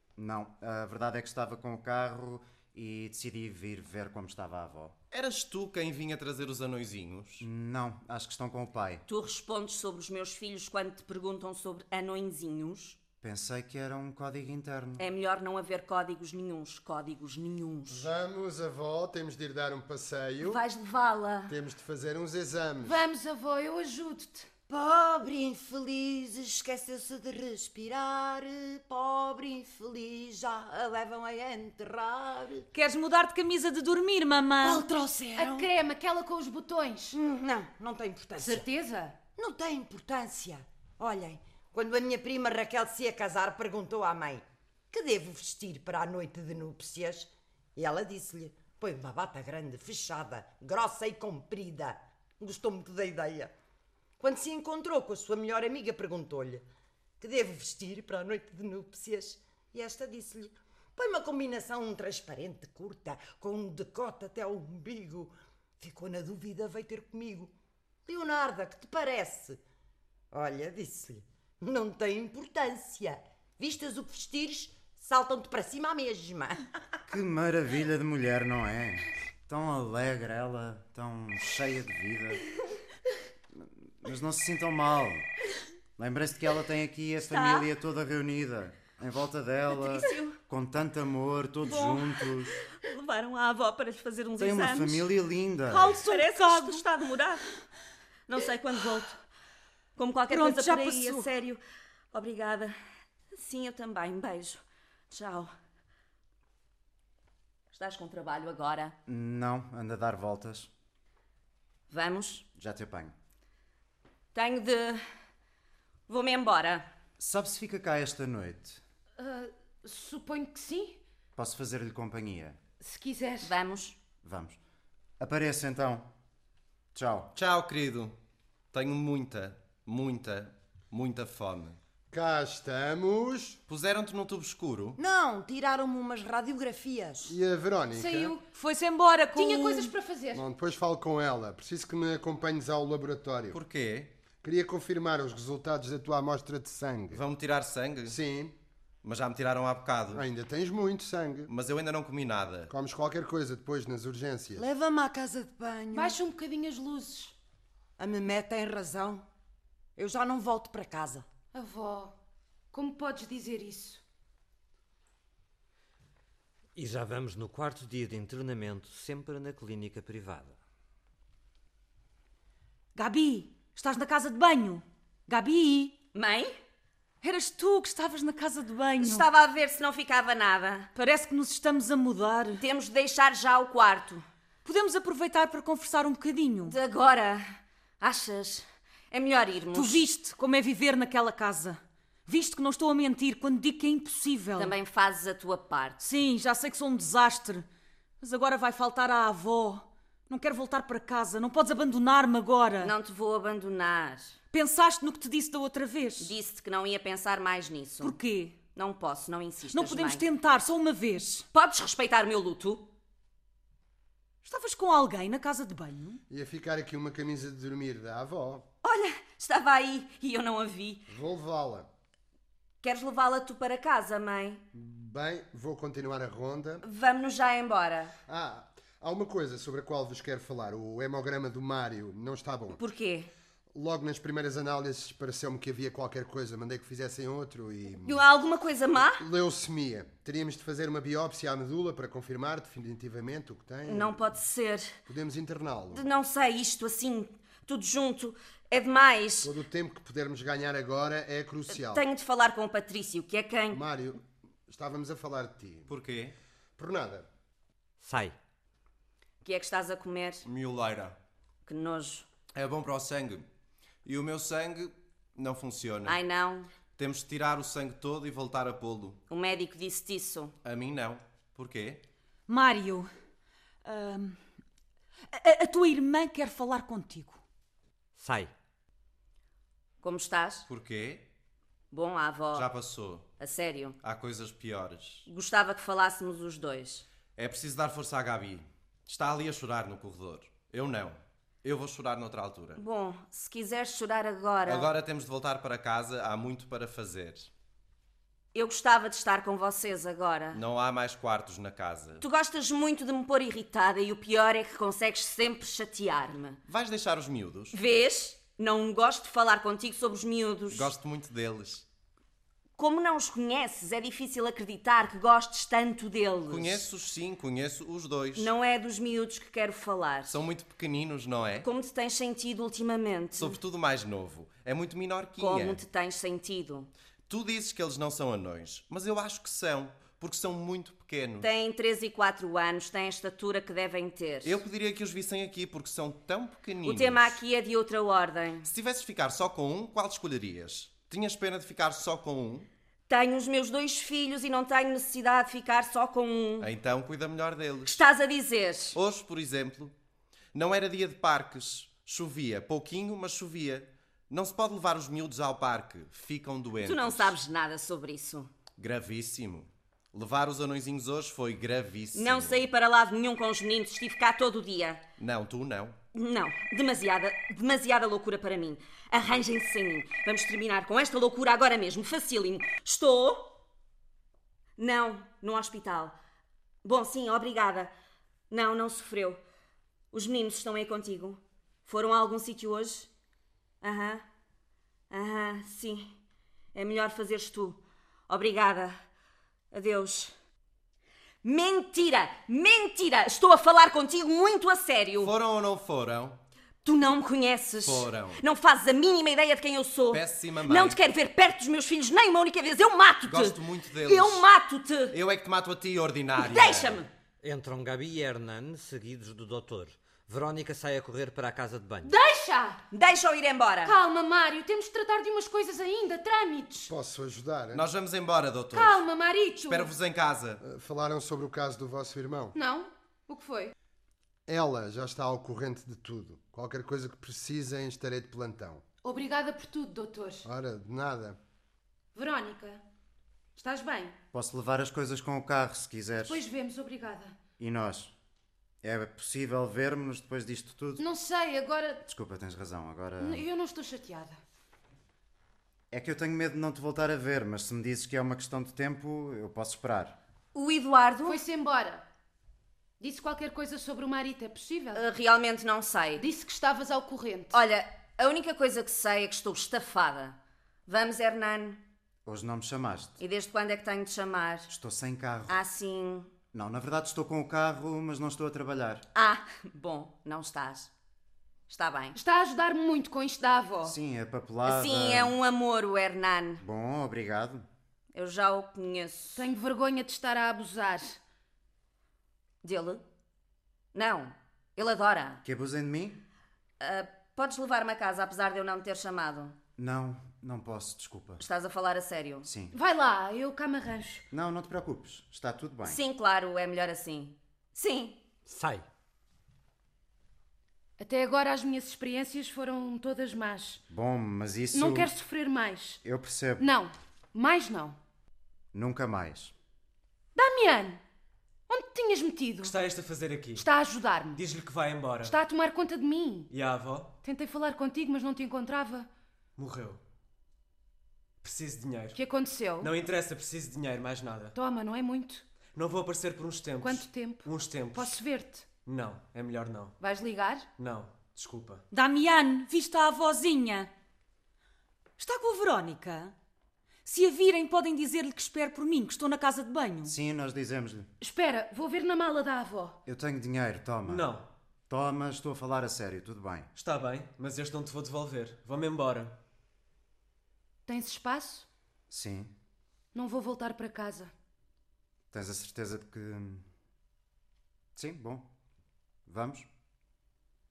Não, a verdade é que estava com o carro e decidi vir ver como estava a avó. Eras tu quem vinha trazer os anõezinhos? Não, acho que estão com o pai. Tu respondes sobre os meus filhos quando te perguntam sobre anõezinhos? Pensei que era um código interno. É melhor não haver códigos nenhuns, códigos nenhuns. Vamos, avó, temos de ir dar um passeio. Vais levá-la. Temos de fazer uns exames. Vamos, avó, eu ajudo-te. Pobre infeliz, esqueceu-se de respirar. Pobre infeliz, já a levam a enterrar. Queres mudar de camisa de dormir, mamã? Qual trouxeram? A creme, aquela com os botões. Hum, Não, não tem importância. Certeza? Não tem importância. Olhem, quando a minha prima Raquel se ia casar, perguntou à mãe: Que devo vestir para a noite de núpcias? E ela disse-lhe: Põe uma bata grande, fechada, grossa e comprida. Gostou muito da ideia. Quando se encontrou com a sua melhor amiga, perguntou-lhe: Que devo vestir para a noite de núpcias? E esta disse-lhe: Põe uma combinação transparente, curta, com um decote até ao umbigo. Ficou na dúvida, veio ter comigo. Leonarda, que te parece? Olha, disse-lhe, não tem importância. Vistas o que vestires, saltam-te para cima à mesma. Que maravilha de mulher, não é? Tão alegre ela, tão cheia de vida. Mas não se sintam mal. Lembrem-se que ela tem aqui a Está. família toda reunida, em volta dela, Patrício. com tanto amor, todos Bom. juntos. Levaram a avó para lhe fazer uns Tem uma exames. família linda. Parece que isto está a demorar. um Não sei quando volto. Como qualquer Pronto, coisa já por aí, passou. a sério. Obrigada. Sim, eu também. Um Beijo. Tchau. Estás com trabalho agora? Não, anda a dar voltas. Vamos. Já te apanho. Tenho de... Vou-me embora. Sabe se fica cá esta noite? Ah, suponho que sim, Posso fazer-lhe companhia? se quiseres. Vamos. Vamos. Apareça então. Tchau. Tchau, querido. Tenho muita, muita, muita fome. Cá estamos. Puseram-te num tubo escuro? Não, tiraram-me umas radiografias. E a Verónica? Foi-se embora com... Tinha coisas para fazer. Bom, depois falo com ela. Preciso que me acompanhes ao laboratório. Porquê? Queria confirmar os resultados da tua amostra de sangue. Vão-me tirar sangue? Sim. Mas já me tiraram há bocado. Ainda tens muito sangue. Mas eu ainda não comi nada. Comes qualquer coisa depois nas urgências. Leva-me à casa de banho. Baixa um bocadinho as luzes. A Memé tem razão. Eu já não volto para casa. Avó, como podes dizer isso? E já vamos no quarto dia de internamento, sempre na clínica privada. Gabi, estás na casa de banho? Gabi? Mãe? Eras tu que estavas na casa de banho. Estava a ver se não ficava nada. Parece que nos estamos a mudar. Temos de deixar já o quarto. Podemos aproveitar para conversar um bocadinho. De agora, achas? É melhor irmos. Tu viste como é viver naquela casa. Viste que não estou a mentir quando digo que é impossível. Também fazes a tua parte. Sim, já sei que sou um desastre. Mas agora vai faltar à avó. Não quero voltar para casa. Não podes abandonar-me agora. Não te vou abandonar. Pensaste no que te disse da outra vez? Disse-te que não ia pensar mais nisso. Porquê? Não posso, não insistas, Não podemos mãe. tentar só uma vez. Podes respeitar o meu luto? Estavas com alguém na casa de banho? Ia ficar aqui uma camisa de dormir da avó. Estava aí e eu não a vi. Vou levá-la. Queres levá-la tu para casa, mãe? Bem, vou continuar a ronda. Vamos-nos já embora. Ah, há uma coisa sobre a qual vos quero falar. O hemograma do Mário não está bom. Porquê? Logo nas primeiras análises pareceu-me que havia qualquer coisa. Mandei que fizessem outro e. Há alguma coisa má? Leucemia. Teríamos de fazer uma biópsia à medula para confirmar definitivamente o que tem. Não pode ser. Podemos interná-lo. De- Não sei, isto assim, tudo junto, é demais. Todo o tempo que pudermos ganhar agora é crucial. Tenho de falar com o Patrício, que é quem. Mário, estávamos a falar de ti. Porquê? Por nada. Sai. Que é que estás a comer? Mioleira. Que nojo. É bom para o sangue. E o meu sangue não funciona. Ai não, Temos de tirar o sangue todo e voltar a pô-lo. o médico disse-te isso. A mim não. Porquê? Mário, ahm, a, a tua irmã quer falar contigo. Sai. Como estás? Porquê? Bom, a avó. Já passou. A sério. Há coisas piores. Gostava que falássemos os dois. É preciso dar força à Gabi. Está ali a chorar no corredor. Eu não. Eu vou chorar noutra altura. Bom, se quiseres chorar agora, Agora temos de voltar para casa, há muito para fazer. eu gostava de estar com vocês agora. Não há mais quartos na casa. Tu gostas muito de me pôr irritada e o pior é que consegues sempre chatear-me. Vais deixar os miúdos? Vês? Não gosto de falar contigo sobre os miúdos. Gosto muito deles. Como não os conheces, é difícil acreditar que gostes tanto deles. Conheço-os sim, conheço os dois. Não é dos miúdos que quero falar. São muito pequeninos, não é? Como te tens sentido ultimamente? Sobretudo o mais novo. É muito minorquinha. Como te tá- tens sentido? Tu dizes que eles não são anões, mas eu acho que são, porque são muito pequenos. Têm 3 e 4 anos, têm a estatura que devem ter. Eu pediria que os vissem aqui, porque são tão pequeninos. O tema aqui é de outra ordem. Se tivesses de ficar só com um, qual escolherias? Tinhas pena de ficar só com um? Tenho os meus dois filhos e não tenho necessidade de ficar só com um. Então cuida melhor deles. Que estás a dizer? Hoje, por exemplo, não era dia de parques. Chovia, pouquinho, mas chovia. Não se pode levar os miúdos ao parque, ficam doentes. Tu não sabes nada sobre isso. Gravíssimo. Levar os anõezinhos hoje foi gravíssimo. Não saí para lado nenhum com os meninos, estive cá todo o dia. Não, tu não. Não, demasiada, demasiada loucura para mim. Arranjem-se sem mim. Vamos terminar com esta loucura agora mesmo, facílimo. Estou? Não, no hospital. Bom, sim, obrigada. Não, não sofreu. Os meninos estão aí contigo. Foram a algum sítio hoje? Aham. Aham, sim. É melhor fazeres tu. Obrigada. Adeus. Mentira! Mentira! Estou a falar contigo muito a sério. Foram ou não foram? Tu não me conheces. Foram. Não fazes a mínima ideia de quem eu sou. Péssima mãe. Não te quero ver perto dos meus filhos nem uma única vez. Eu mato-te. Gosto muito deles. Eu mato-te. Eu é que te mato a ti, ordinário. Deixa-me. Entram Gabi e Hernani, seguidos do doutor. Verónica sai a correr para a casa de banho. Deixa! Deixa-o ir embora. Calma, Mário. Temos de tratar de umas coisas ainda, trâmites. Posso ajudar? hein? Nós vamos embora, doutor. Calma, Marito. Espero-vos em casa. Uh, Falaram sobre o caso do vosso irmão. Não? O que foi? Ela já está ao corrente de tudo. Qualquer coisa que precisem, estarei de plantão. Obrigada por tudo, doutor. Ora, de nada. Verónica, estás bem? Posso levar as coisas com o carro se quiseres. Depois vemos, obrigada. E nós? É possível vermos-nos depois disto tudo? Não sei, agora. Desculpa, tens razão. Agora. Eu não estou chateada. É que eu tenho medo de não te voltar a ver, mas se me dizes que é uma questão de tempo, eu posso esperar. O Eduardo Foi-se embora. Disse qualquer coisa sobre o Marito, é possível? ah, realmente não sei. Disse que estavas ao corrente. Olha, a única coisa que sei é que estou estafada. Vamos, Hernani. Hoje não me chamaste. E desde quando é que tenho de chamar? Estou sem carro. Ah, sim. Não, na verdade estou com o carro, mas não estou a trabalhar. Ah, bom, não estás. Está bem. Está a ajudar-me muito com isto da avó. Sim, é papelada. Sim, é um amor o Hernan. Bom, obrigado. Eu já o conheço. Tenho vergonha de estar a abusar. Dele? Não, ele adora. Que abusem de mim? Ah, podes levar-me a casa, apesar de eu não te ter chamado. Não, não posso, desculpa. Estás a falar a sério? Sim. Vai lá, eu cá me arranjo. Não, não te preocupes. Está tudo bem. Sim, claro, é melhor assim. Sim. Sai. Até agora as minhas experiências foram todas más. Bom, mas isso. É. Não quero sofrer mais. Eu percebo. Não, mais não. Nunca mais. Damiano, onde te tinhas metido? O que está este a fazer aqui? Está a ajudar-me. Diz-lhe que vai embora. Está a tomar conta de mim. E a avó? Tentei falar contigo, mas não te encontrava. Morreu. Preciso de dinheiro. O que aconteceu? Não interessa, preciso de dinheiro, mais nada. Toma, não é muito. Não vou aparecer por uns tempos. Quanto tempo? Uns tempos. Posso ver-te? Não, é melhor não. Vais ligar? Não, desculpa. Damiano, viste a avózinha? Está com a Verónica? Se a virem, podem dizer-lhe que espere por mim, que estou na casa de banho. Sim, nós dizemos-lhe. Espera, vou ver na mala da avó. Eu tenho dinheiro, toma. Não, Toma, estou a falar a sério, tudo bem. está bem, mas este não te vou devolver. Vou-me embora. Tens espaço? Sim. Não vou voltar para casa. Tens a certeza de que. Sim, bom. Vamos?